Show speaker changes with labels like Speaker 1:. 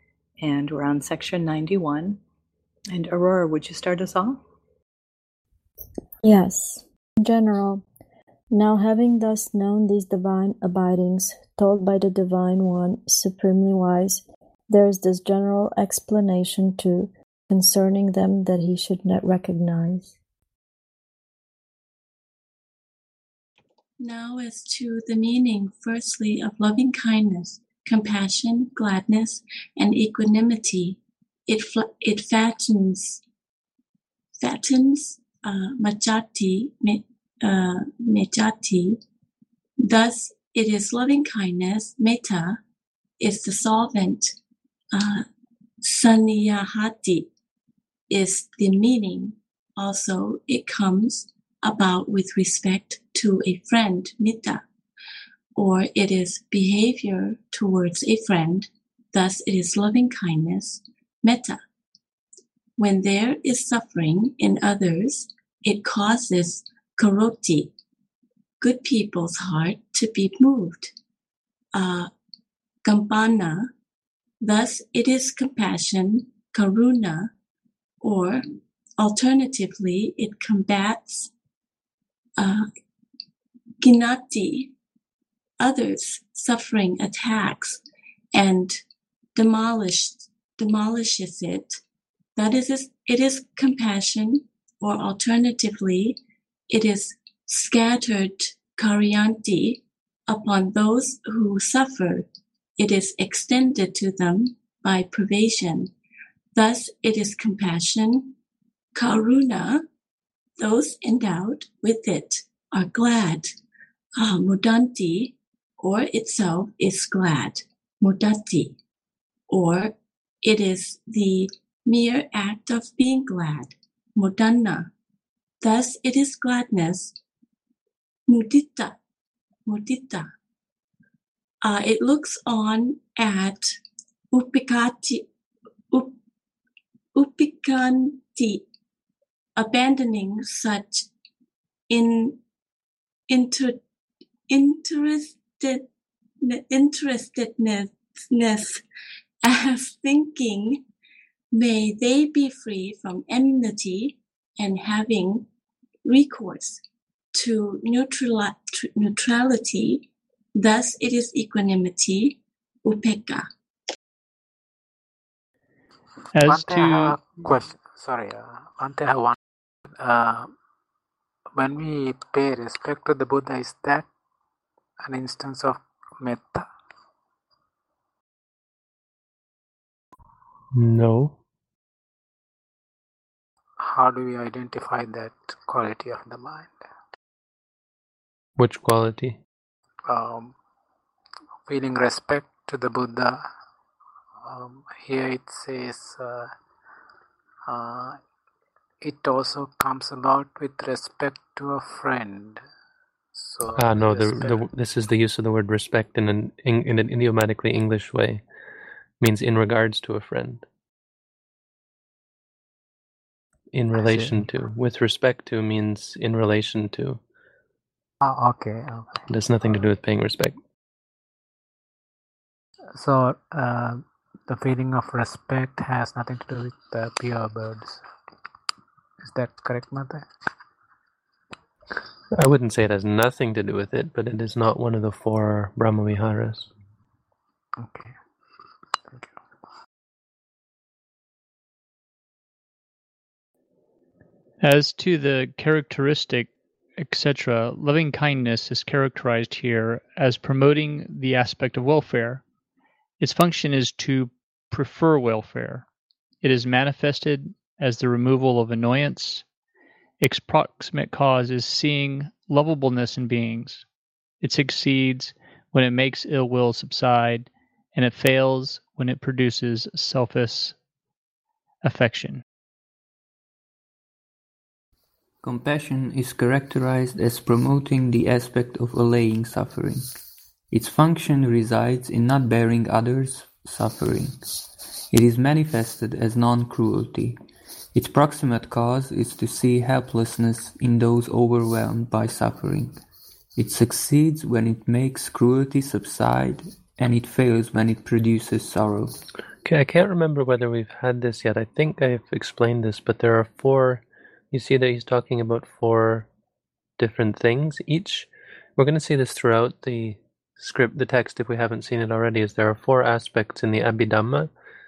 Speaker 1: and we're on section 91. And Aurora, would you start us off?
Speaker 2: Yes. In general, now having thus known these divine abidings, told by the Divine One, supremely wise, there is this general explanation too, concerning them that he should not recognize.
Speaker 3: Now as to the meaning firstly of loving kindness, compassion, gladness, and equanimity, it, it fattens, fattens uh, majati, me, uh, mejati. Thus, it is loving kindness, metta, is the solvent, uh, is the meaning. Also, it comes about with respect to a friend, metta, or it is behavior towards a friend, thus it is loving kindness, metta. When there is suffering in others, it causes karoti, good people's heart, to be moved. Uh, kampana, thus it is compassion, karuna, or alternatively, it combats uh, Ginati, others suffering attacks and demolished, demolishes it. That is, it is compassion, or alternatively, it is scattered karyanti upon those who suffer. It is extended to them by privation. Thus, it is compassion, karuna, those endowed with it are glad. Ah, mudanti, or itself is glad. Mudati, or it is the mere act of being glad. Mudana. Thus it is gladness. Mudita. Mudita. Uh, it looks on at upikati, up, upikanti, abandoning such in inter, interested, interestedness as thinking, may they be free from enmity and having recourse to neutral, neutrality. Thus, it is equanimity, upeka.
Speaker 4: As to question, sorry, uh, Bhante, I have one. Uh, when we pay respect to the Buddha, is that an instance of metta?
Speaker 5: No.
Speaker 4: How do we identify that quality of the mind?
Speaker 5: Which quality?
Speaker 4: Um, feeling respect to the Buddha. Um, here it says uh, uh, it also comes about with respect to a friend. So
Speaker 5: ah, no. The, the this is the use of the word respect in an in an idiomatically English way, means in regards to a friend. In relation to, with respect to means in relation to.
Speaker 4: Oh, okay. okay.
Speaker 5: It has nothing to do with paying respect.
Speaker 4: So uh, the feeling of respect has nothing to do with the pure birds. Is that correct, Mata?
Speaker 5: I wouldn't say it has nothing to do with it, but it is not one of the four Brahmaviharas.
Speaker 4: Okay. Thank you.
Speaker 6: As to the characteristic, etc., loving kindness is characterized here as promoting the aspect of welfare. Its function is to prefer welfare. It is manifested as the removal of annoyance. Its proximate cause is seeing lovableness in beings. It succeeds when it makes ill will subside, and it fails when it produces selfish affection.
Speaker 7: Compassion is characterized as promoting the aspect of allaying suffering. Its function resides in not bearing others' suffering. It is manifested as non-cruelty, its proximate cause is to see helplessness in those overwhelmed by suffering. It succeeds when it makes cruelty subside, and it fails when it produces sorrow.
Speaker 5: Okay, I can't remember whether we've had this yet. I think I've explained this, but there are four. You see that he's talking about four different things. Each, we're going to see this throughout the script, the text, if we haven't seen it already, is there are four aspects in the Abhidhamma